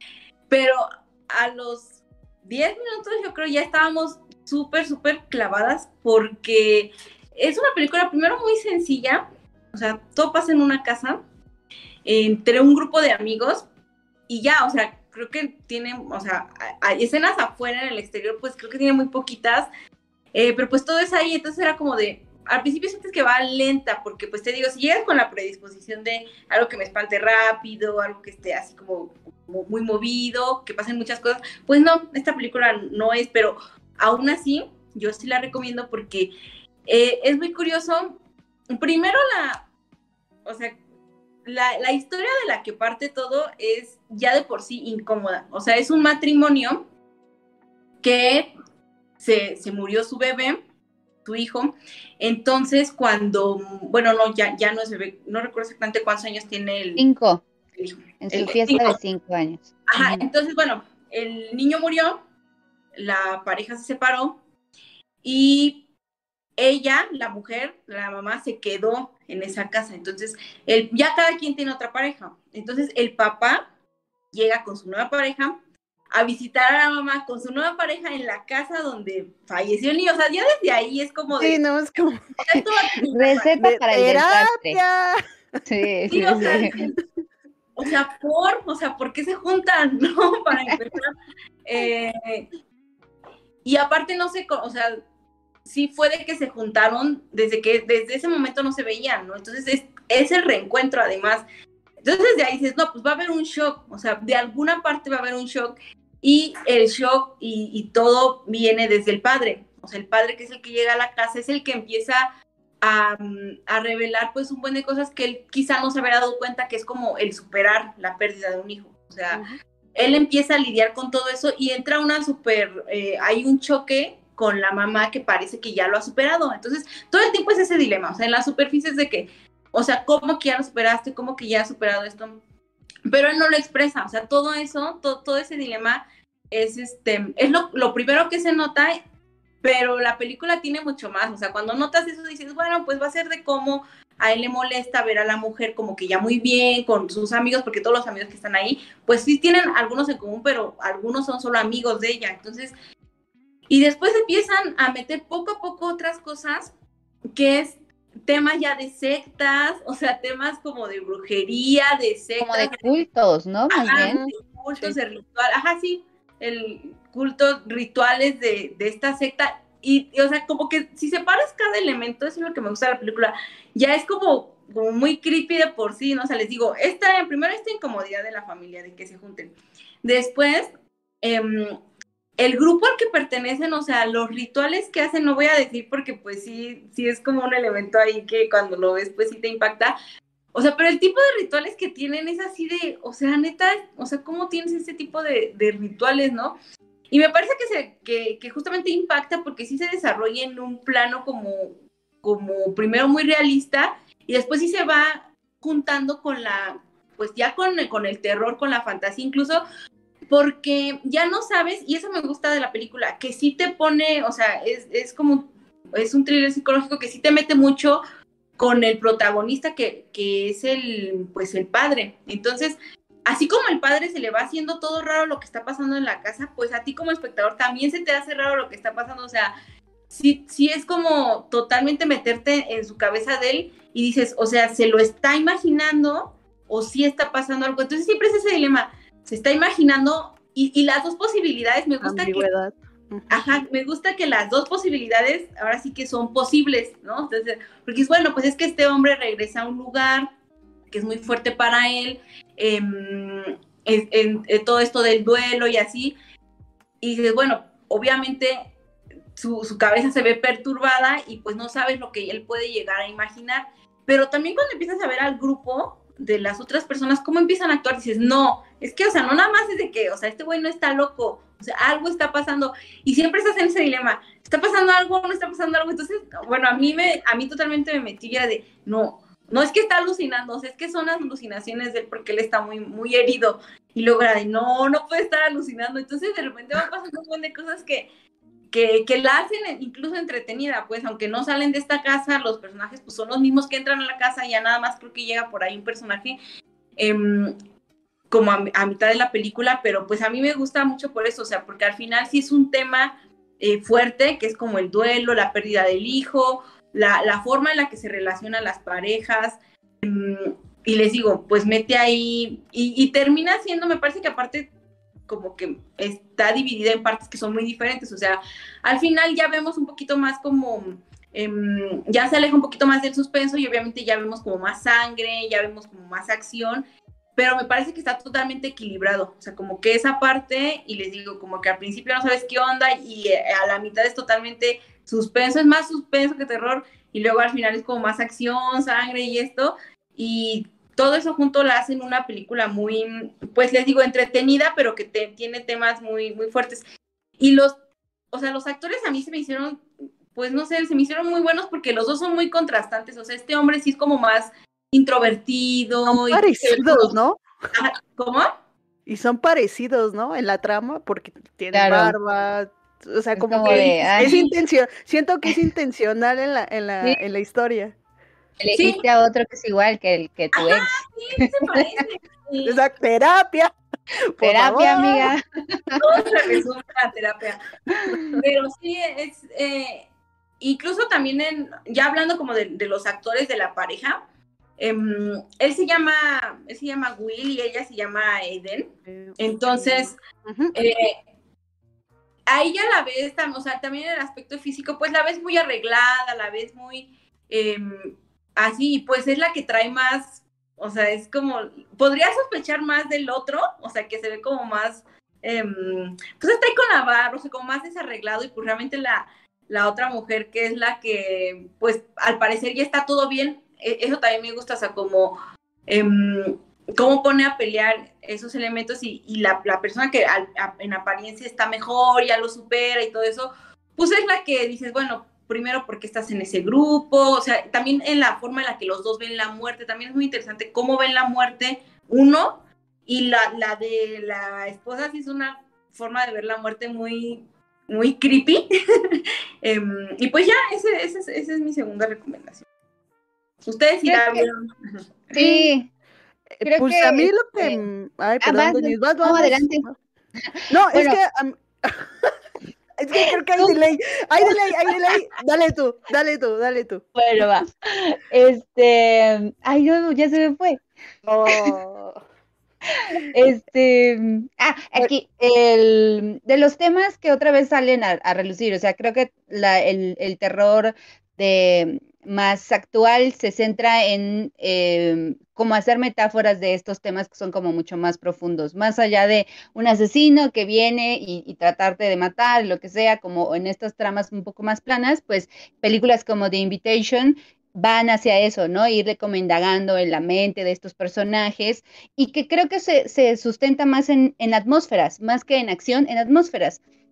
pero a los 10 minutos yo creo ya estábamos súper, súper clavadas porque es una película primero muy sencilla, o sea, todo pasa en una casa, entre un grupo de amigos y ya, o sea, creo que tiene, o sea, hay escenas afuera en el exterior, pues creo que tiene muy poquitas, eh, pero pues todo es ahí, entonces era como de, al principio sientes que va lenta, porque pues te digo, si llegas con la predisposición de algo que me espante rápido, algo que esté así como, muy movido, que pasen muchas cosas, pues no, esta película no es, pero aún así yo sí la recomiendo porque eh, es muy curioso. Primero la, o sea, la, la, historia de la que parte todo es ya de por sí incómoda. O sea, es un matrimonio que se, se murió su bebé, su hijo. Entonces, cuando, bueno, no, ya, ya no es bebé, no recuerdo exactamente cuántos años tiene el... Cinco. en su fiesta de cinco años. Ajá, entonces, bueno, el niño murió, la pareja se separó y ella, la mujer, la mamá, se quedó en esa casa. Entonces, el, ya cada quien tiene otra pareja. Entonces, el papá llega con su nueva pareja a visitar a la mamá con su nueva pareja en la casa donde falleció el niño. O sea, ya desde ahí es como de... Sí, no, es como... Receta para el terapia. Sí, sí, o, sea, o, sea, por, o sea, ¿por qué se juntan, no? Para empezar. Eh, y aparte, no sé, o sea, sí fue de que se juntaron desde que, desde ese momento no se veían, ¿no? Entonces es, es el reencuentro además. Entonces de ahí dices, no, pues va a haber un shock, o sea, de alguna parte va a haber un shock y el shock y, todo viene desde el padre. O sea, el padre que es el que llega a la casa es el que empieza a, a, revelar pues un buen de cosas que él quizá no se había dado cuenta que es como el superar la pérdida de un hijo. O sea, él empieza a lidiar con todo eso y entra una super, eh, hay un choque con la mamá que parece que ya lo ha superado. Entonces, todo el tiempo es ese dilema, o sea, en la superficie es de que, o sea, ¿cómo que ya lo superaste? ¿Cómo que ya has superado esto? pero él no lo expresa, o sea, todo eso, todo, ese dilema es, este, es lo, lo, primero que se nota, pero la película tiene mucho más, o sea, cuando notas eso dices, bueno, pues va a ser de cómo a él le molesta ver a la mujer como que ya muy bien con sus amigos, porque todos los amigos que están ahí, pues sí tienen algunos en común, pero algunos son solo amigos de ella, entonces, y después empiezan a meter poco a poco otras cosas, que es temas ya de sectas, o sea, temas como de brujería, de sectas. Como de cultos, ¿no? Más bien. De cultos, de ritual, ajá, sí, el culto, rituales de, de esta secta. Y, o sea, como que si separas cada elemento, eso es lo que me gusta de la película, ya es como, como muy creepy de por sí, ¿no? O sea, les digo, esta, primero esta incomodidad de la familia, de que se junten. Después, eh, el grupo al que pertenecen, o sea, los rituales que hacen, no voy a decir porque pues sí, sí es como un elemento ahí que cuando lo ves pues sí te impacta. O sea, pero el tipo de rituales que tienen es así de, o sea, neta, o sea, ¿cómo tienes ese tipo de, rituales, no? Y me parece que, se, que, que, justamente impacta porque sí se desarrolla en un plano como, como primero muy realista y después sí se va juntando con la, pues ya con, con el terror, con la fantasía, incluso porque ya no sabes, y eso me gusta de la película, que sí te pone, o sea, es, es como, es un thriller psicológico que sí te mete mucho con el protagonista que, que es el, pues el padre. Entonces, así como el padre se le va haciendo todo raro lo que está pasando en la casa, pues a ti como espectador también se te hace raro lo que está pasando, o sea, sí, sí es como totalmente meterte en su cabeza de él y dices, o sea, se lo está imaginando o sí está pasando algo. Entonces siempre es ese dilema, se está imaginando y, las dos posibilidades me gusta que ajá, me gusta que las dos posibilidades ahora sí que son posibles, ¿no? Entonces, porque es bueno, pues es que este hombre regresa a un lugar que es muy fuerte para él, em, en, todo esto del duelo y así, y dices, bueno, obviamente su, su, cabeza se ve perturbada y pues no sabes lo que él puede llegar a imaginar, pero también cuando empiezas a ver al grupo, de las otras personas, cómo empiezan a actuar, dices, no, es que, o sea, no nada más es de que, o sea, este güey no está loco, O sea, algo está pasando y siempre estás en ese dilema, ¿está pasando algo no está pasando algo? Entonces, bueno, a mí me, a mí totalmente me metí de, no, no es que está alucinando, o sea, es que son las alucinaciones de él porque él está muy, muy herido. Y luego era de, no, no puede estar alucinando. Entonces de repente van pasando un montón de cosas que, que, la hacen incluso entretenida, pues aunque no salen de esta casa, los personajes pues son los mismos que entran a la casa y ya nada más creo que llega por ahí un personaje eh, como a, mitad de la película, pero pues a mí me gusta mucho por eso, o sea, porque al final sí es un tema eh, fuerte, que es como el duelo, la pérdida del hijo, la, forma en la que se relacionan las parejas. Eh, y les digo, pues mete ahí y termina siendo, me parece que aparte como que está dividida en partes que son muy diferentes, o sea, al final ya vemos un poquito más como, eh, ya se aleja un poquito más del suspenso y obviamente ya vemos como más sangre, ya vemos como más acción, pero me parece que está totalmente equilibrado, o sea, como que esa parte, y les digo, como que al principio no sabes qué onda y eh, a la mitad es totalmente suspenso, es más suspenso que terror, y luego al final es como más acción, sangre y esto, y todo eso junto la hacen una película muy, pues les digo, entretenida, pero que te, tiene temas muy, muy fuertes. Y los, o sea, los actores a mí se me hicieron, pues no sé, se me hicieron muy buenos porque los dos son muy contrastantes. O sea, este hombre sí es como más introvertido. Son parecidos, ¿no? ¿Cómo? Y son parecidos, ¿no? En la trama, porque tiene claro. barba. O sea, como, como, que de, es intención, siento que es intencional en la, en la, ¿Sí? en la historia. Elegiste sí. a otro que es igual que el que tu Ajá, ex. Sí, se parece. Sí. Esa terapia. Terapia, amiga. Todo se resume a terapia. Pero sí, es. Eh, incluso también, en, ya hablando como de, de los actores de la pareja, eh, él se llama, él se llama Will y ella se llama Eden. Entonces, -huh. eh, a ella la ves, o sea, también en el aspecto físico, pues la ves muy arreglada, la ves muy eh, así, pues es la que trae más, o sea, es como, podría sospechar más del otro, o sea, que se ve como más, eh, pues está ahí con la barra, o sea, como más desarreglado y pues realmente la, la otra mujer que es la que, pues al parecer ya está todo bien, eso también me gusta, o sea, como, eh, cómo pone a pelear esos elementos y, la, la, persona que en apariencia está mejor, ya lo supera y todo eso, pues es la que dices, bueno, primero porque estás en ese grupo, o sea, también en la forma en la que los dos ven la muerte, también es muy interesante cómo ven la muerte uno y la, la de la esposa sí es una forma de ver la muerte muy, muy creepy. um, y pues ya, esa ese, ese, ese es mi segunda recomendación. Ustedes sí la vieron. Sí. Creo pues que, a mí lo que. Eh, Ay, perdón, Denise, vas, vas, no, adelante. No, bueno. es que. Um, es que creo que hay delay. Hay delay, hay delay. Dale tú, dale tú, dale tú. Bueno, va. Este. Ay, no, ya se me fue. Oh. Este, ah, aquí, el, de los temas que otra vez salen a, a relucir, o sea, creo que la, el, el terror de más actual se centra en eh, cómo hacer metáforas de estos temas que son como mucho más profundos, más allá de un asesino que viene y, y, tratarte de matar, lo que sea, como en estas tramas un poco más planas, pues películas como The Invitation van hacia eso, ¿no? Ir como indagando en la mente de estos personajes y que creo que se, se sustenta más en atmósferas, más que en acción, en atmósferas.